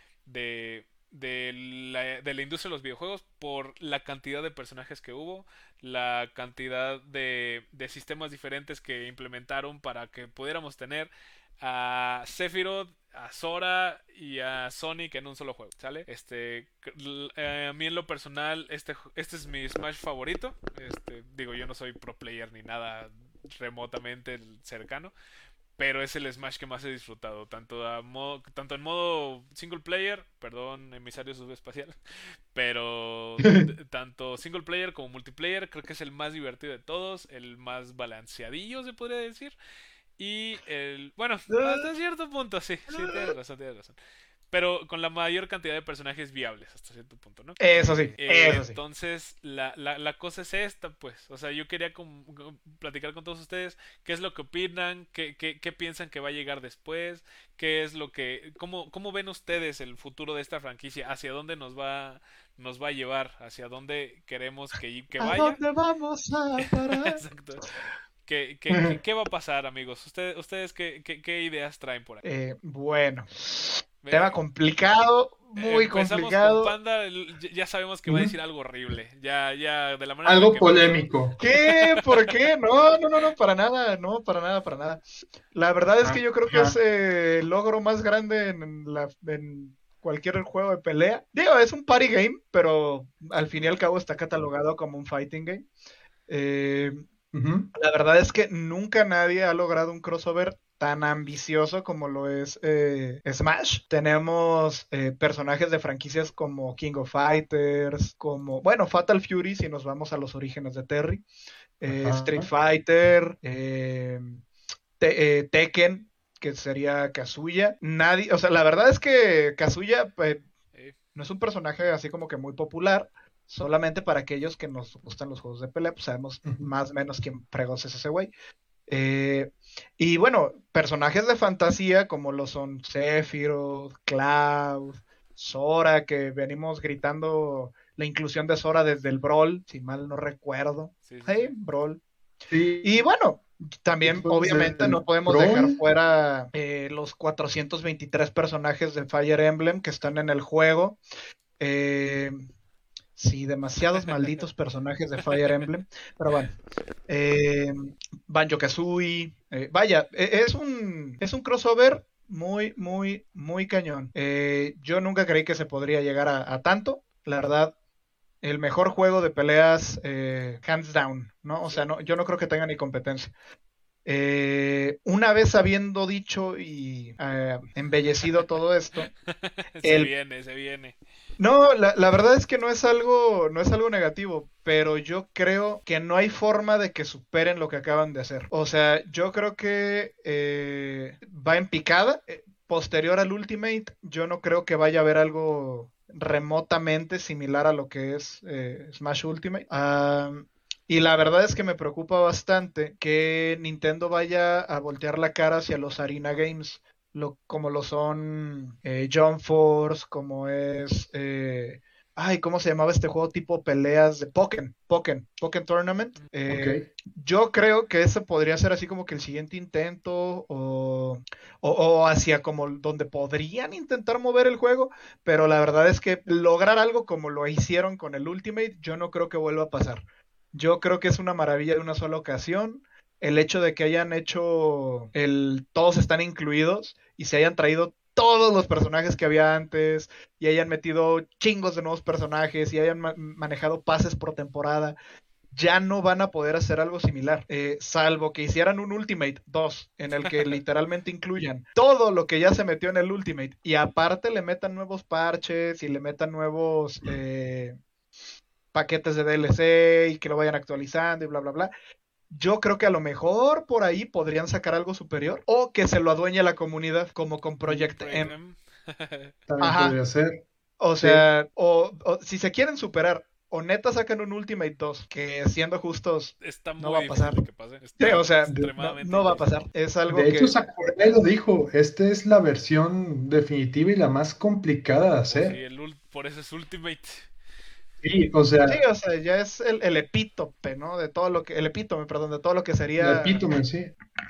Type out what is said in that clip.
de, de, la, de la industria de los videojuegos por la cantidad de personajes que hubo, la cantidad de, de sistemas diferentes que implementaron para que pudiéramos tener a Sephiroth, a Sora y a Sonic en un solo juego, ¿sale? Este, eh, a mí en lo personal, este, este es mi Smash favorito. Este, digo, yo no soy pro player ni nada remotamente cercano, pero es el Smash que más he disfrutado, tanto, a modo, tanto en modo single player, perdón, emisario subespacial, pero tanto single player como multiplayer creo que es el más divertido de todos, el más balanceadillo se podría decir. Y el. Bueno, hasta cierto punto, sí, sí, tienes razón, tienes razón. Pero con la mayor cantidad de personajes viables, hasta cierto punto, ¿no? Eso sí, Eh, eso sí. Entonces, la, la, la cosa es esta, pues. O sea, yo quería platicar con todos ustedes qué es lo que opinan, qué, qué, qué piensan que va a llegar después, qué es lo que. Cómo, cómo ven ustedes el futuro de esta franquicia, hacia dónde nos va, nos va a llevar, hacia dónde queremos que, que ¿A vaya. dónde vamos a parar? Exacto. ¿Qué, qué, qué, qué va a pasar, amigos? ¿Ustedes, ustedes qué, qué, qué ideas traen por ahí? Eh, bueno, tema complicado, muy empezamos con complicado. Panda, el- ya- ya sabemos que va a decir algo horrible. Ya, ya, de la manera Algo que- polémico. ¿Qué? ¿Por qué? No, no, no, no, para nada, no, para nada, para nada. La verdad es que yo creo que es eh, el logro más grande en, la, en cualquier juego de pelea. Digo, es un party game, pero al fin y al cabo está catalogado como un fighting game. Eh, la verdad es que nunca nadie ha logrado un crossover tan ambicioso como lo es eh, Smash. Tenemos eh, personajes de franquicias como King of Fighters, como, bueno, Fatal Fury, si nos vamos a los orígenes de Terry, eh. Street Fighter, eh, Te- eh, Tekken, que sería Kazuya. Nadie, o sea, la verdad es que Kazuya no es un personaje así como que muy popular. Solamente para aquellos que nos gustan los juegos de pelea, pues sabemos más o menos quién fregos es ese güey. Eh, y bueno, personajes de fantasía como lo son Sephiroth, Cloud, Sora, que venimos gritando la inclusión de Sora desde el Brawl, si mal no recuerdo. sí, sí. Brawl. Sí. Y bueno, también obviamente no podemos Brawl. dejar fuera eh, los 423 personajes de Fire Emblem que están en el juego. Eh, sí, demasiados malditos personajes de Fire Emblem. Pero bueno. Eh, Banjo Kazooie. eh, vaya, e- es un, es un crossover muy, muy, muy cañón. Eh, yo nunca creí que se podría llegar a, a tanto. La verdad, el mejor juego de peleas, eh, hands down, ¿no? O sea, no, yo no creo que tenga ni competencia. Eh, una vez habiendo dicho y eh, embellecido todo esto, se viene, se viene. No, la, la, verdad es que no es algo, no es algo negativo, pero yo creo que no hay forma de que superen lo que acaban de hacer. O sea, yo creo que eh, va en picada. Eh, posterior al Ultimate, yo no creo que vaya a haber algo remotamente similar a lo que es eh, Smash Ultimate. y la verdad es que me preocupa bastante que Nintendo vaya a voltear la cara hacia los Arena Games como lo son eh, John Force, como es... Eh, ay, ¿cómo se llamaba este juego tipo peleas de Pokémon? Pokémon, Pokémon Tournament. Eh, yo creo que ese podría ser así como que el siguiente intento o, o, hacia como donde podrían intentar mover el juego, pero la verdad es que lograr algo como lo hicieron con el Ultimate, yo no creo que vuelva a pasar. Yo creo que es una maravilla de una sola ocasión el hecho de que hayan hecho el todos están incluidos y se hayan traído todos los personajes que había antes y hayan metido chingos de nuevos personajes y hayan manejado pases por temporada, ya no van a poder hacer algo similar, eh, salvo que hicieran un Ultimate 2 en el que literalmente incluyan todo lo que ya se metió en el Ultimate y aparte le metan nuevos parches y le metan nuevos eh, paquetes de DLC y que lo vayan actualizando y bla, bla, bla yo creo que a lo mejor por ahí podrían sacar algo superior o que se lo adueñe la comunidad como con Project M. También podría ser. O sea, o, si se quieren superar o neta sacan un Ultimate 2, que siendo justos no va a pasar. o sea, no, va a pasar. Es algo de hecho, Sakurai lo dijo, esta es la versión definitiva y la más complicada de hacer. Sí, el, por eso es Ultimate. Sí, o sea. Sí, o sea, ya es el, el, epítope, ¿no? De todo lo que. El epítome, perdón, de todo lo que sería. El epítome, sí.